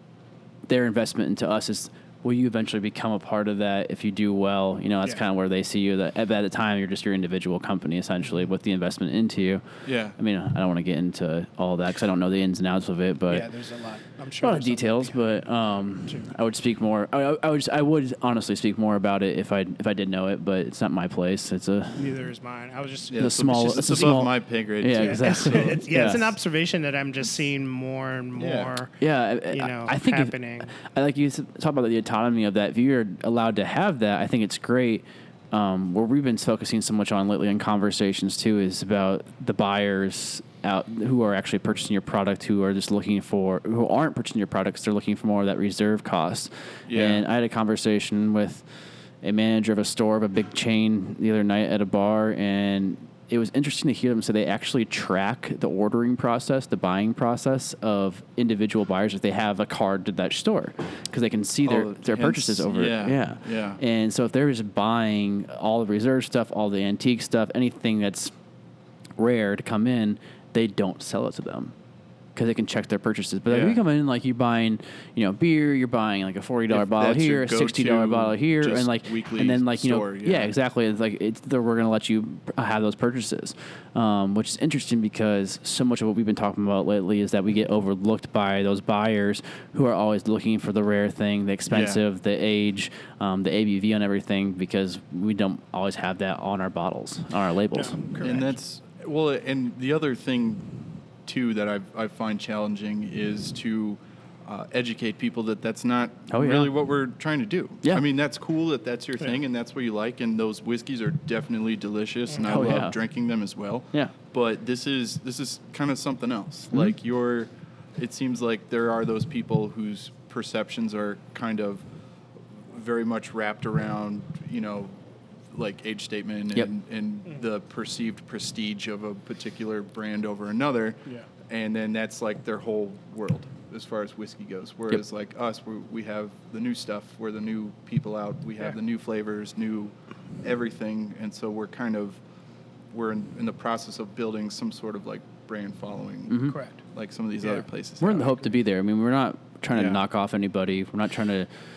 their investment into us is will you eventually become a part of that if you do well? You know, that's Yeah. kind of where they see you. That at that time, you're just your individual company essentially with the investment into you. Yeah. I mean, I don't want to get into all that because I don't know the ins and outs of it, but Yeah, there's a lot. I'm a sure. lot of there's something. details, but um, I would speak more. I, I- I would I would honestly speak more about it if I if I did know it, but it's not my place. It's a Neither is mine. I was just. Yeah, the it's small- It's, it's just a above small- my pay grade. yeah, too. exactly. It's, yeah, it's an Yes. observation that I'm just seeing more and more. Yeah. Yeah, I- you I- know, I think if- happening. I like you s- talk about the autonomy of that. If you're allowed to have that, I think it's great. Um, where we've been focusing so much on lately in conversations too is about the buyers out who are actually purchasing your product, who are just looking for, who aren't purchasing your products, they're looking for more of that reserve cost. Yeah. And I had a conversation with a manager of a store of a big chain the other night at a bar, and it was interesting to hear them say they actually track the ordering process, the buying process of individual buyers if they have a card to that store because they can see their, Oh, their hence- purchases over yeah, yeah yeah. and so if they're just buying all the reserve stuff, all the antique stuff, anything that's rare to come in, they don't sell it to them because they can check their purchases. But if Yeah. you come in like you buying, you know, beer, you're buying like a forty dollar If bottle that's here, your a sixty dollar go-to bottle here, and just like weekly and then like you store, know, yeah. yeah, exactly. It's like it's they're, we're gonna let you p- have those purchases, um, which is interesting because so much of what we've been talking about lately is that we get overlooked by those buyers who are always looking for the rare thing, the expensive, the age, um, the ABV on everything because we don't always have that on our bottles, on our labels. And that's well, and the other thing too that I I find challenging is to uh, educate people that that's not Oh, yeah. really what we're trying to do. Yeah. I mean that's cool that that's your thing and that's what you like and those whiskeys are definitely delicious and I Oh, love yeah. drinking them as well. Yeah. Mm-hmm. But this is this is kind of something else. Like your it seems like there are those people whose perceptions are kind of very much wrapped around, you know, like age statement Yep. and, Mm-hmm. and the perceived prestige of a particular brand over another. Yeah. And then that's like their whole world as far as whiskey goes. Whereas like us, we, we have the new stuff, we're the new people out, we have Yeah. the new flavors, new everything. And so we're kind of, we're in, in the process of building some sort of like brand following, Correct. like some of these Yeah. other places. Mm-hmm. We're in the have. hope to be there. I mean, we're not trying to Yeah. knock off anybody. We're not trying to.